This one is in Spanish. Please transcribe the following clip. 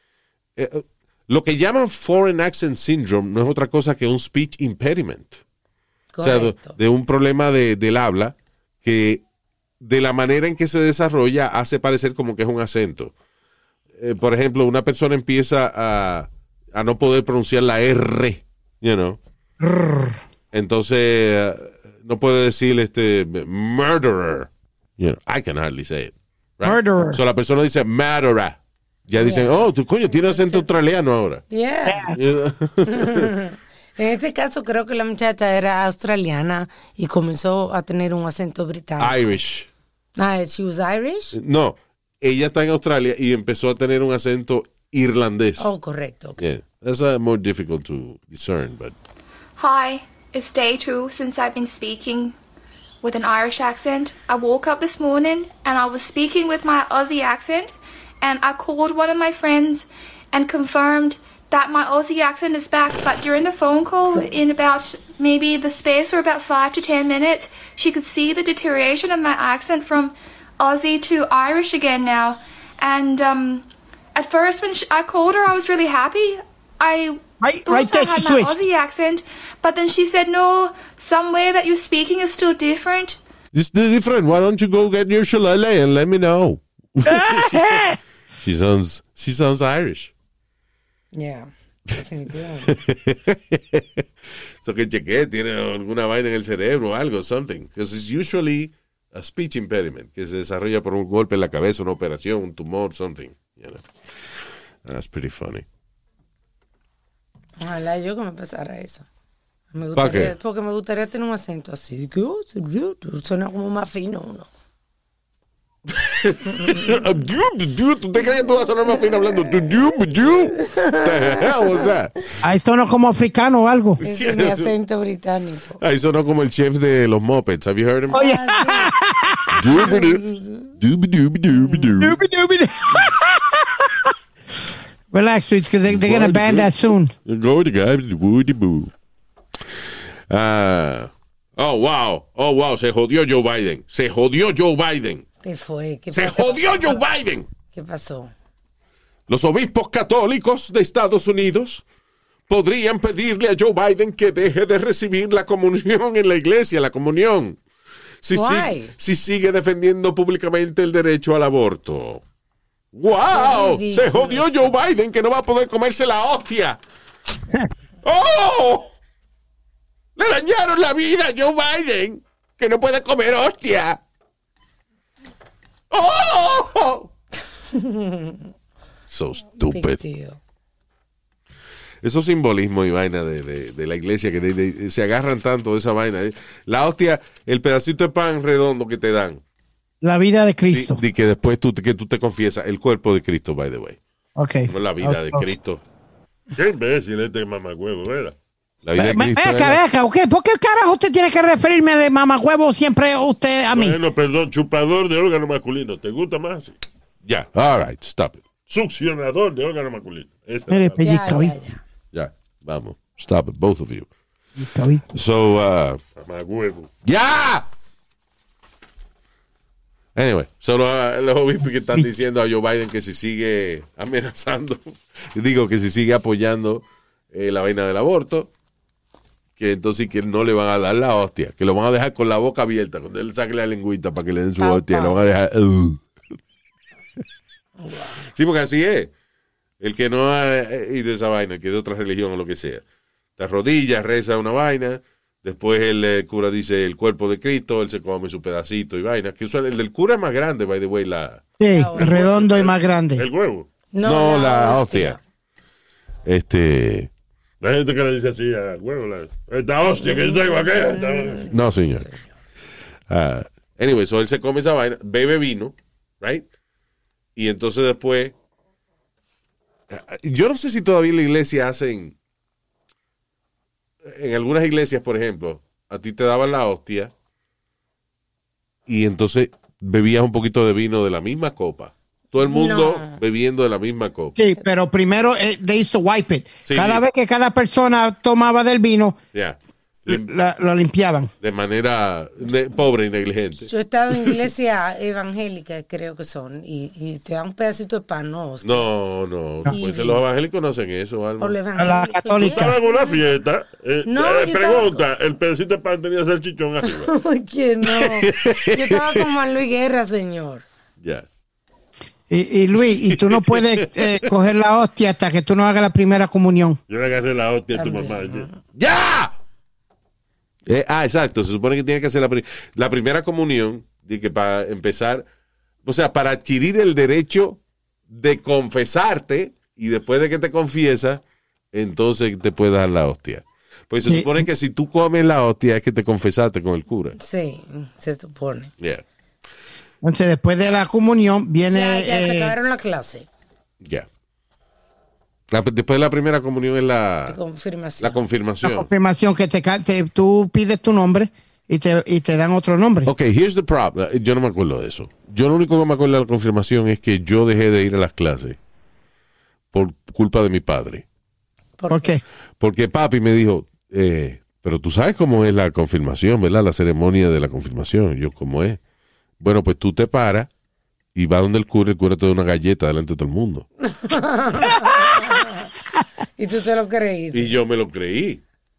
eh, lo que llaman Foreign Accent Syndrome no es otra cosa que un speech impediment. O sea, de un problema de- del habla que de la manera en que se desarrolla hace parecer como que es un acento. Eh, por ejemplo, una persona empieza a, a no poder pronunciar la R, you know. Entonces, eh, no puede decir este murderer. You know, I can hardly say it. right? Murderer. So la persona dice murderer. Ya dicen, oh, tú coño, tienes acento australiano ahora. Yeah. You know? En este caso creo que la muchacha era australiana y comenzó a tener un acento británico. Irish. Ah, she was Irish? No, ella está en Australia y empezó a tener un acento irlandés. Oh, correcto. Yeah, that's uh, more difficult to discern, but Hi, it's day two since I've been speaking with an Irish accent. I woke up this morning and I was speaking with my Aussie accent, and I called one of my friends and confirmed that my Aussie accent is back. But during the phone call, in about maybe the space or about five to ten minutes, she could see the deterioration of my accent from Aussie to Irish again now. And um, at first, when sh I called her, I was really happy. I Right, thought right I there, had she my switched. Aussie accent, but then she said, "No, some way that you're speaking is still different." it's different. Why don't you go get your shillelagh and let me know? she sounds she sounds Irish. Yeah. So que chequee, tiene alguna vaina en el cerebro o algo, something. Because it's usually a speech impediment, que se desarrolla por un golpe en la cabeza, una operación, un tumor, something. You know. That's pretty funny. Ojalá yo que me pasara eso. Me ¿Pa gustaría, qué? porque me gustaría tener un acento así. que, oh, Suena como más fino uno. ¿Tú te crees que tú vas a sonar más fino hablando? Ahí sonó como africano o algo. Es mi acento británico. Ahí sonó como el chef de los Muppets. Have you heard him? Oye. relax, sweet, 'cause they, they're gonna ban that soon. Go to God, woody boo. Ah, oh, wow. Oh, wow. Se jodió Joe Biden. Se jodió Joe Biden. ¿Qué fue? ¿Qué Se pasó? jodió Joe Biden. ¿Qué pasó? Los obispos católicos de Estados Unidos podrían pedirle a Joe Biden que deje de recibir la comunión en la iglesia, la comunión. Si, Why? sigue, si sigue defendiendo públicamente el derecho al aborto. ¡Wow! Se jodió Joe Biden que no va a poder comerse la hostia. ¡Oh! Le dañaron la vida a Joe Biden que no puede comer hostia. ¡Oh! So stupid. Esos simbolismos y vaina de, de- de la iglesia que de- se agarran tanto de esa vaina. La hostia, el pedacito de pan redondo que te dan. La vida de Cristo. y que después tú, te- que tú te confiesas el cuerpo de Cristo, by the way. Ok. No la vida de. Cristo. Qué imbécil este mamagüevo, ¿verdad? La vida de Cristo. Ve es acá, la- ve acá, ¿ok? ¿Por qué carajo usted tiene que referirme de mamahuevo siempre usted a mí? Bueno, perdón, chupador de órgano masculino. ¿Te gusta más? Ya, all right, stop it. Succionador de órgano masculino. Esa es Mire, Ya, pellizca, ya, ya. Ya, vamos. Stop it, both of you. So, uh, mamagüevo. ¡Ya! Anyway, solo uh, los obispos que están diciendo a Joe Biden que si sigue amenazando, digo que si sigue apoyando eh, la vaina del aborto, que entonces que no le van a dar la hostia, que lo van a dejar con la boca abierta, cuando él saque la lengüita para que le den su hostia, lo van a dejar. "Ugh". Sí, porque así es. El que no ha eh, ido a esa vaina, el que es de otra religión o lo que sea, te arrodilla, reza una vaina, después el eh, cura dice el cuerpo de Cristo, él se come su pedacito y vaina. Que el del cura es más grande, by the way, la, Sí, Ah, redondo y más grande. El huevo. no, la hostia. Este, La gente que le dice así al huevo, la, esta hostia que yo tengo aquí. esta- no, señor. Ah, anyway, so él se come esa vaina, bebe vino, right? Y entonces después, ah, yo no sé si todavía en la iglesia hacen, en algunas iglesias, por ejemplo, a ti te daban la hostia y entonces bebías un poquito de vino de la misma copa. Todo el mundo No. bebiendo de la misma copa. Sí, pero primero eh, they used to wipe it. Sí. Cada vez que cada persona tomaba del vino. La- lo limpiaban. De manera ne- pobre y negligente. Yo he estado en iglesia evangélica, creo que son, y, y te dan un pedacito de pan, no. No, no. Pues los evangélicos no hacen eso, Alma. Por lo La católica. Estaba en una fiesta. eh, No, eh, pregunta, ¿el pedacito de pan tenía salchichón arriba? ¿Por qué no? Yo estaba con Juan Luis Guerra, señor. Ya. Y, y Luis, y tú no puedes eh, coger la hostia hasta que tú no hagas la primera comunión. Yo le agarré la hostia a tu mamá. ¿no? ¡Ya! Eh, ah, exacto. Se supone que tiene que hacer la, pri- la primera comunión de que para empezar, o sea, para adquirir el derecho de confesarte y después de que te confiesas, entonces te puedes dar la hostia. Pues se supone que si tú comes la hostia es que te confesaste con el cura. Sí, se supone. Ya, Entonces, después de la comunión, viene. Ya, ya se eh, acabaron la clase ya. La- después de la primera comunión es la, confirmación. la la confirmación. confirmación que te, te- tú pides tu nombre y te, y te dan otro nombre. Ok, here's the problem. Yo no me acuerdo de eso. Yo lo único que me acuerdo de la confirmación es que yo dejé de ir a las clases por culpa de mi padre. ¿Por qué? Porque papi me dijo, eh, pero tú sabes cómo es la confirmación, ¿verdad? La ceremonia de la confirmación. Yo, ¿cómo es? Bueno, pues tú te paras y vas donde el cura, el cura te da una galleta delante de todo el mundo. Y tú te lo creíste. Y yo me lo creí.